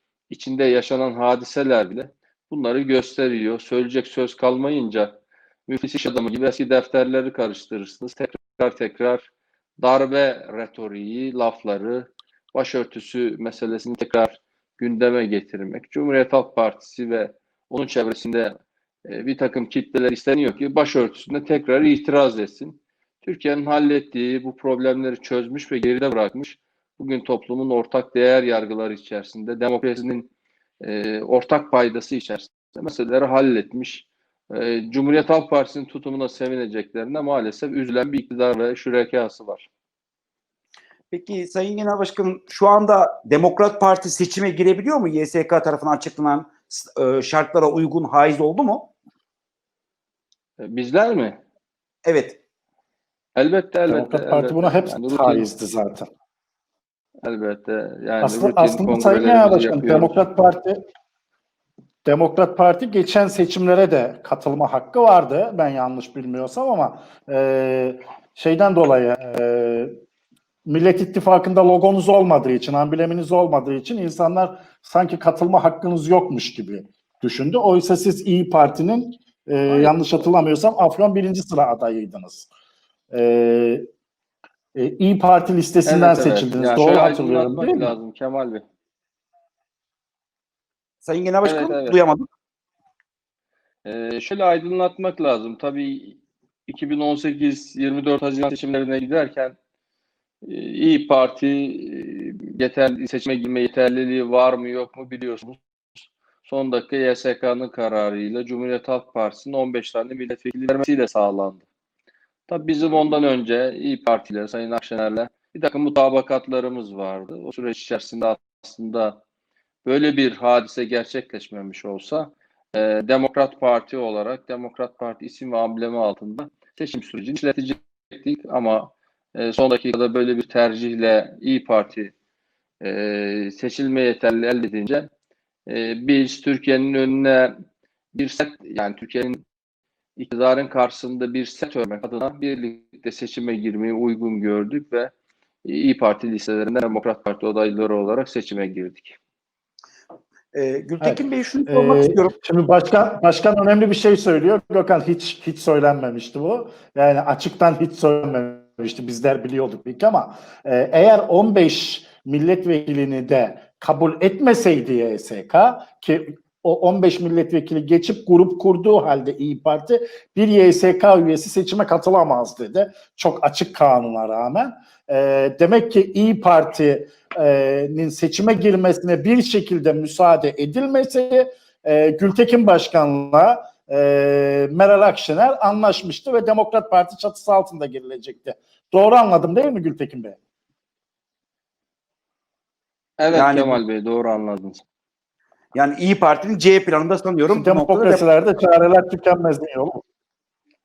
içinde yaşanan hadiseler bile bunları gösteriyor. Söyleyecek söz kalmayınca müflis iş adamı gibi eski defterleri karıştırırsınız. Tekrar tekrar darbe retoriği, lafları, başörtüsü meselesini tekrar gündeme getirmek. Cumhuriyet Halk Partisi ve onun çevresinde e, bir takım kitleler isteniyor ki başörtüsüne tekrar itiraz etsin. Türkiye'nin hallettiği bu problemleri çözmüş ve geride bırakmış. Bugün toplumun ortak değer yargıları içerisinde, demokrasinin e, ortak paydası içerisinde meseleleri halletmiş. E, Cumhuriyet Halk Partisi'nin tutumuna sevineceklerine maalesef üzülen bir iktidar ve şürekası var. Peki Sayın Genel Başkanım şu anda Demokrat Parti seçime girebiliyor mu? YSK tarafından açıklanan e, şartlara uygun haiz oldu mu? E, Bizler mi? Evet. Elbette, elbette. Demokrat Parti buna hep Yani faizdi zaten. Elbette. Yani Aslında, aslında Sayın Genel Başkanım. Demokrat Parti Demokrat Parti geçen seçimlere de katılma hakkı vardı. Ben yanlış bilmiyorsam ama e, şeyden dolayı e, Millet İttifakı'nda logonuz olmadığı için, ambleminiz olmadığı için insanlar sanki katılma hakkınız yokmuş gibi düşündü. Oysa siz İyi Parti'nin e, yanlış hatırlamıyorsam Afyon birinci sıra adayıydınız. E, e, İyi Parti listesinden Evet, evet. seçildiniz. Yani Doğru hatırlıyorum değil mi? lazım Kemal Bey. Sayın Genel Başkanım Evet, evet. duyamadım. Ee, şöyle aydınlatmak lazım. Tabii 2018-24 Haziran seçimlerine giderken İyi Parti e, yeterli seçime girme yeterliliği var mı yok mu biliyorsunuz. Son dakika YSK'nın kararıyla Cumhuriyet Halk Partisi'nin 15 tane milletvekili vermesiyle sağlandı. Tabii bizim ondan önce İyi Parti ile Sayın Akşener'le bir takım mutabakatlarımız vardı. O süreç içerisinde aslında böyle bir hadise gerçekleşmemiş olsa e, Demokrat Parti olarak Demokrat Parti isim ve amblemi altında seçim sürecini işletecektik ama e, son dakikada böyle bir tercihle İyi Parti e, seçilme yeterli elde edince e, biz Türkiye'nin önüne bir set yani Türkiye'nin iktidarın karşısında bir set örmek adına birlikte seçime girmeyi uygun gördük ve İyi Parti listelerinde Demokrat Parti adayları olarak seçime girdik. Ee, Gültekin Bey şunu sormak Ee, istiyorum. Şimdi başkan başkan önemli bir şey söylüyor. Gökhan hiç hiç söylenmemişti bu. Yani açıktan hiç söylenmemişti. Bizler biliyorduk ilk ama e, eğer 15 milletvekilini de kabul etmeseydi YSK ki o 15 milletvekili geçip grup kurduğu halde İyi Parti bir YSK üyesi seçime katılamaz dedi. Çok açık kanuna rağmen. E, demek ki İyi Parti'nin seçime girmesine bir şekilde müsaade edilmeseydi e, Gültekin Başkan'la e, Meral Akşener anlaşmıştı ve Demokrat Parti çatısı altında girilecekti. Doğru anladım değil mi Gültekin Bey? Evet Yani- Kemal Bey doğru anladınız. Yani İyi Parti'nin C planında sanıyorum. Demokrasilerde çareler tükenmez diyor.